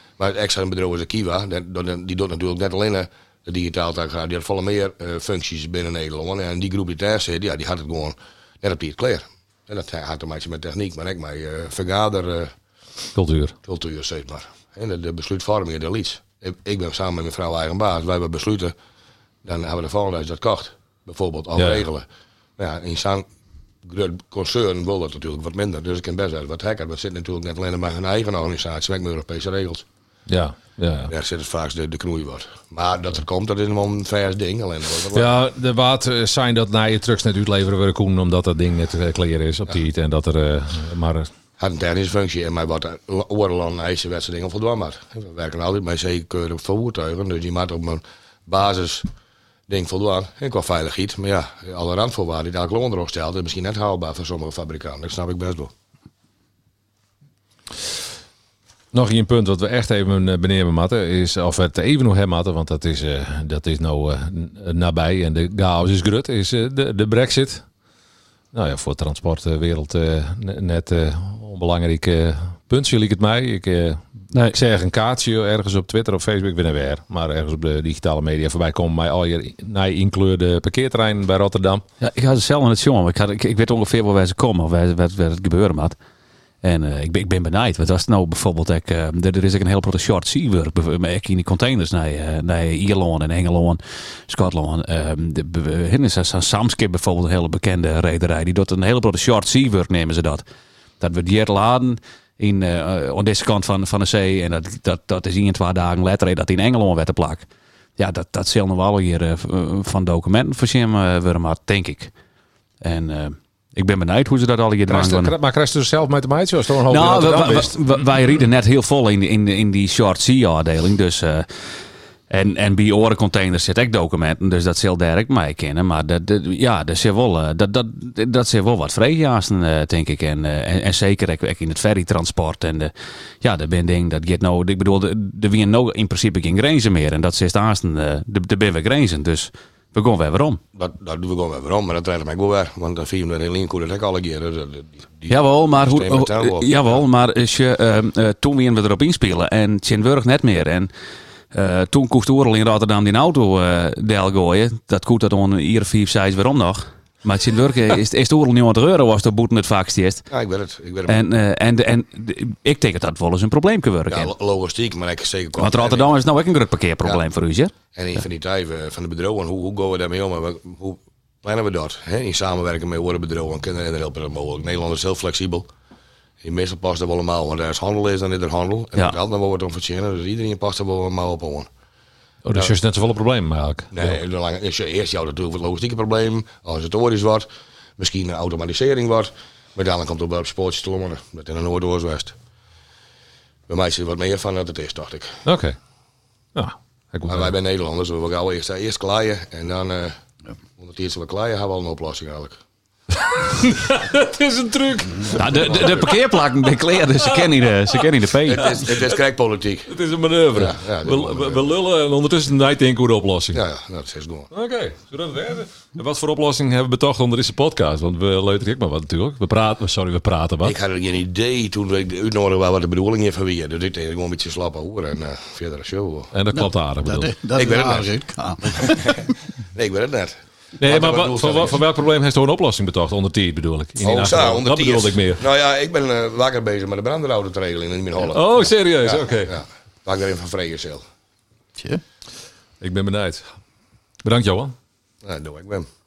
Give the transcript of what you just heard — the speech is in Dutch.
Maar het extra bedrijf is de dat- dat- die doet natuurlijk net alleen eh, de digitaal tachograaf, die had volle meer eh, functies binnen Nederland. En die groep die daar zit, ja, die had het gewoon net op het klaar. En dat had te maken met techniek, maar ik met uh, vergader. eh, Cultuur. cultuur, zeg maar. En de, de besluitvorming, de leads. Ik, ik ben samen met mijn vrouw eigen baas. Wij hebben besluiten, dan hebben we de volgende dat kocht. Bijvoorbeeld al Ja. regelen. Maar ja, in zo'n concern wil dat natuurlijk wat minder. Dus ik kan best wel wat hacker. Dat zit natuurlijk net alleen maar een eigen organisatie met Europese regels. Ja, ja. Daar zit het vaak de, de knoei wordt. Maar dat er komt, dat is wel een vers ding. Alleen, wat- Ja, de waard eh, zijn dat na je trucks net uitleveren worden Koen, omdat dat ding net eh, clear is op die En dat er, eh, maar had een technische functie en mij oorlog eisen wedstrijd dingen voldaan maar. We werken altijd met zeker voertuigen, dus die maakt op een basis ding voldaan. En qua veiligheid, maar ja, alle randvoorwaarden die elke onderhoud stelt, is misschien net haalbaar voor sommige fabrikanten. Dat snap ik best wel. Nog een punt wat we echt even eh, beneden matten is, of het even nog hebben matten, want dat is, eh, dat is nou eh, nabij en de chaos is grut, is de, de brexit. Nou ja, voor de transportwereld eh, n- net onbelangrijk punt, zie ik het mij. Ik, Nee. ik zeg een kaartje ergens op Twitter of Facebook, ben er weer. Maar ergens op de digitale media voorbij komen mij al je naar inkleurde parkeerterrein bij Rotterdam. Ja, ik had het zelf aan het jongen. Ik, had, ik, ik weet ongeveer waar wij ze komen, of waar, waar, waar het gebeuren moet. En eh, ik, ben, ik ben benijd. Wat was nou bijvoorbeeld? Eh, er, is ook een heel grote short sea work. maar Ik in die containers naar, eh, naar Ierland en Engeland, ehm hin is zo'n Samskip bijvoorbeeld een hele bekende rederij. Die doet een hele grote short sea work, nemen ze dat. Dat wordt hier laden in, eh, aan deze kant van, van de zee. En dat, dat, dat is in twee dagen later dat in Engeland werd te plak. Ja, dat, dat zal nog wel hier eh, van documenten eh, worden, maar denk ik. En eh, ik ben benieuwd hoe ze dat al hier doen. Maar krijg je er zelf met de meid zoals toch een Nou, wij, rieden net heel vol in, in, in die short sea afdeling. Dus, eh, en, en bij orencontainers zit ook documenten, dus dat zal direct mij kennen. Maar dat, dat- ja, dat zit wel, eh, dat, dat, dat zit wel wat vreemdjaasten, eh denk ik. En, en, en zeker in het ferrytransport. En de, ja, dat ben ding, dat gaat nou, ik bedoel, de- er weer nou in principe geen grenzen meer. En dat zit aansten, de, de ben we grenzen. Dus we gaan weer waarom. Dat, dat doen we gewoon weer om, maar dat rijdt mij wel weer. Want dan hem er in Linkoer, dat ik alle. Die, die, die- Jawel, maar, hoe, hoe- jawel, maar als je, ehm, eh, toen weer we erop inspelen en Tjenburg net meer. En eh, toen koest Oerl in Rotterdam die auto eh del gooien. Dat koest dat on hier vier, zes waarom nog. Maar Tjenburg is, is de Oerl 90 euro was de boete het vaakst eerst. Ja, ik weet het. Ik weet het. En, eh, en, en ik denk dat dat wel eens een probleem kan worden. ja, lo- logistiek, maar ik zeker Want Rotterdam is nou ook een groot parkeerprobleem Ja. voor u, hè? En in van die tijden van de bedrijven, hoe, hoe gaan we daarmee om? En Hoe plannen we dat? Hè? In samenwerking met andere bedrijven kunnen we er helpen mogelijk. Nederland is heel flexibel. In meestal past dat wel allemaal, want als handel is, dan is er handel. En Ja. het geld dan wordt om verzinnen, dus iedereen past er wel allemaal op aan. Oh, dus is net zoveel probleem eigenlijk. Nee, ja. lang is je eerst jou natuurlijk wat logistieke probleem, organisatorisch wordt, misschien een automatisering wordt, maar dan komt het wel op sportjes te lommeren, dat in de Noordoost-West. Bij mij is er wat meer van dat het is, dacht ik. Oké. Ja. ik Maar wij zijn Nederlanders, we gaan eerst, eerst klaaien en dan, eh onder het eerste wat klaaien, hebben we al een oplossing eigenlijk. Het is een truc. Nou, de, de, de parkeerplakken, de kleren, ze kennen niet de, ze kennen niet de P. Het is, het is crackpolitiek. Het is een manoeuvre. Ja, ja, we, we, lullen en ondertussen nadenken hoe de oplossing. Ja, ja, nou, dat is door. Oké, zullen we het werden? En wat voor oplossing hebben we betocht onder deze podcast? Want we leuteren ik maar wat natuurlijk. We praten, sorry, we praten wat. Ik had geen idee toen ik uitnodigde wat de bedoeling is van wie. Dus ik deed gewoon een beetje slap horen en uh, verder een show. En dat klopt aardig Dat, bedoel. is- dat Ik weet het uitkamer. Nee, ik weet het net. Nee, maar voor welk probleem heeft u een oplossing betocht? Onder tier bedoel ik. In Oh, zo, onder Dat bedoelde ik meer. Nou ja, ik ben uh, wakker bezig met de brandweerauto te regelen in mijn Holland. Oh, serieus? ja, Oké. Ja, waar ik erin van Vregersel. Tje. Ik ben benieuwd. Bedankt Johan. Ja, dat doe ik ben.